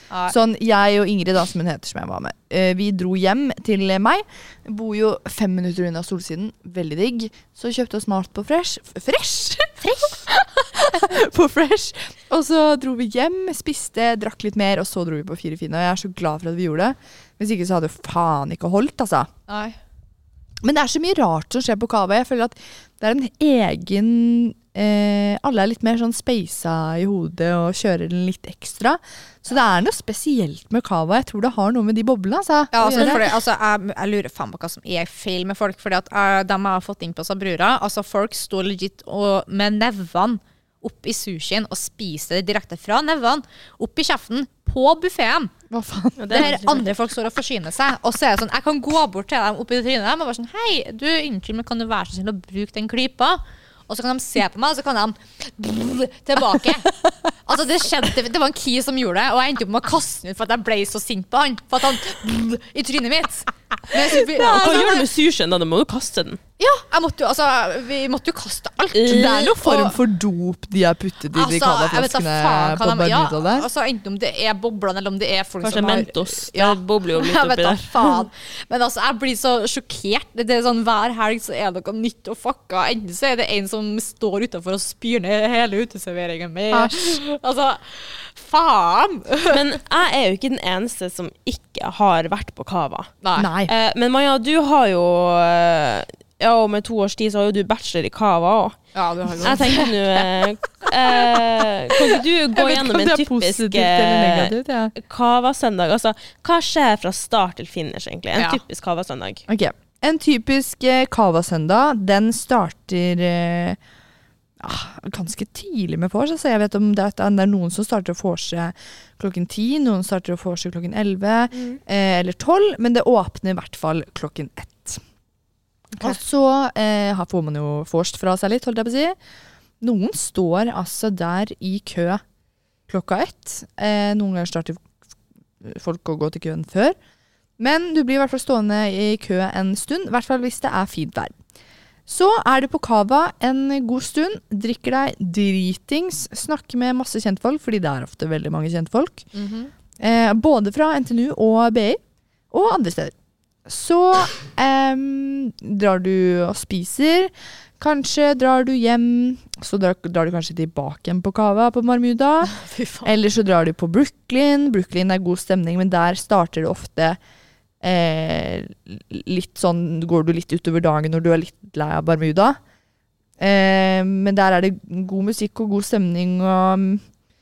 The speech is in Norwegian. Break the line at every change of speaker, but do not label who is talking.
Nei.
Sånn, jeg og Ingrid, da, som hun heter, som jeg var med, eh, vi dro hjem til meg. Bor jo fem minutter unna Solsiden. Veldig digg. Så kjøpte oss mat på Fresh. F- Fresh! på Fresh. Og så dro vi hjem, spiste, drakk litt mer, og så dro vi på Fire fine. Og jeg er så glad for at vi gjorde det. Hvis ikke så hadde jo faen ikke holdt, altså.
Nei.
Men det er så mye rart som skjer på Kava. Jeg føler at det er en egen eh, Alle er litt mer sånn speisa i hodet og kjører den litt ekstra. Så det er noe spesielt med Kava. Jeg tror det har noe med de boblene altså,
Ja,
å
altså,
gjøre.
fordi, altså, jeg, jeg lurer faen på hva som er feil med folk. Fordi at eh, dem jeg har fått inn på Sabrura, altså folk står legit og, med nevene opp i sushien og spiser det direkte fra nevene, opp i kjeften, på buffeen.
Hva faen?
Ja, det
Det
er
her
veldig-
andre folk står og forsyner seg, og så er det sånn Jeg kan gå bort til dem oppi trynet dem og bare sånn Hei, du, unnskyld, men kan du være så snill å bruke den klypa? Og så kan de se på meg, og så kan de brrr, tilbake. Altså Det skjedde, det var en key som gjorde det, og jeg endte opp med å kaste den ut for at jeg ble så sint på han. For at han brrr, i trynet mitt. Men jeg, synes vi-
Og Hva
altså,
gjør du med sushien da? Du må jo kaste den.
ja, jeg måtte jo, altså, vi måtte jo kaste alt.
Det er noen form
Og-
for dop de har puttet i de
Altså, jeg vet da
Cava-flaskene
faen
på
hva de ja,
Barbuda der.
altså, Enten om det er boblene eller om det er folk
Kanskje
som har
Mentos. Det bobler jo litt
Jeg vet
oppi
da
der.
faen. Men altså, jeg blir så sjokkert. Det er sånn, Hver helg så er det noe nytt og fucka. Enten så er det en som står utafor og spyr ned hele uteserveringen min. Altså, faen!
Men jeg er jo ikke den eneste som ikke har vært på Kava.
Nei.
Eh, men Maja, du har jo eh, Ja, om et to års tid så har jo du bachelor i Kava òg.
Ja, du har jo-
Jeg tenker nå eh, eh, Kan ikke du gå
Jeg vet ikke
gjennom
om
en
det er
typisk
positivt eller
eh,
negativt. Ja.
Kava-søndag? Altså, hva skjer fra start til finish, egentlig? En
Ja.
typisk Kava-søndag.
Ok, En typisk eh, Cava-søndag, den starter eh, ah, ganske tidlig med vors. Altså jeg vet om det, at det er noen som starter å vorse klokken ti, noen starter å vorse klokken elleve eh, eller tolv, men det åpner i hvert fall klokken ett. Og så eh, har- får man jo vorst fra seg litt, holdt jeg på å si. Noen står altså der i kø klokka ett. Eh, noen ganger starter folk å gå til køen før. Men du blir i hvert fall stående i kø en stund, i hvert fall hvis det er fint vær. Så er du på Cava en god stund, drikker deg dritings, snakker med masse kjentfolk, fordi det er ofte veldig mange kjentfolk. eh, både fra NTNU og BI, og andre steder. Så em, drar du og spiser, kanskje drar du hjem, så drar, drar du kanskje tilbake igjen på Cava på Marmuda.
Fy faen.
Eller så drar de på Brooklyn. Brooklyn er god stemning, men der starter det ofte eh, litt sånn Går du litt utover dagen når du er litt lei av Bermuda. Eh, men der er det god musikk og god stemning, og mm,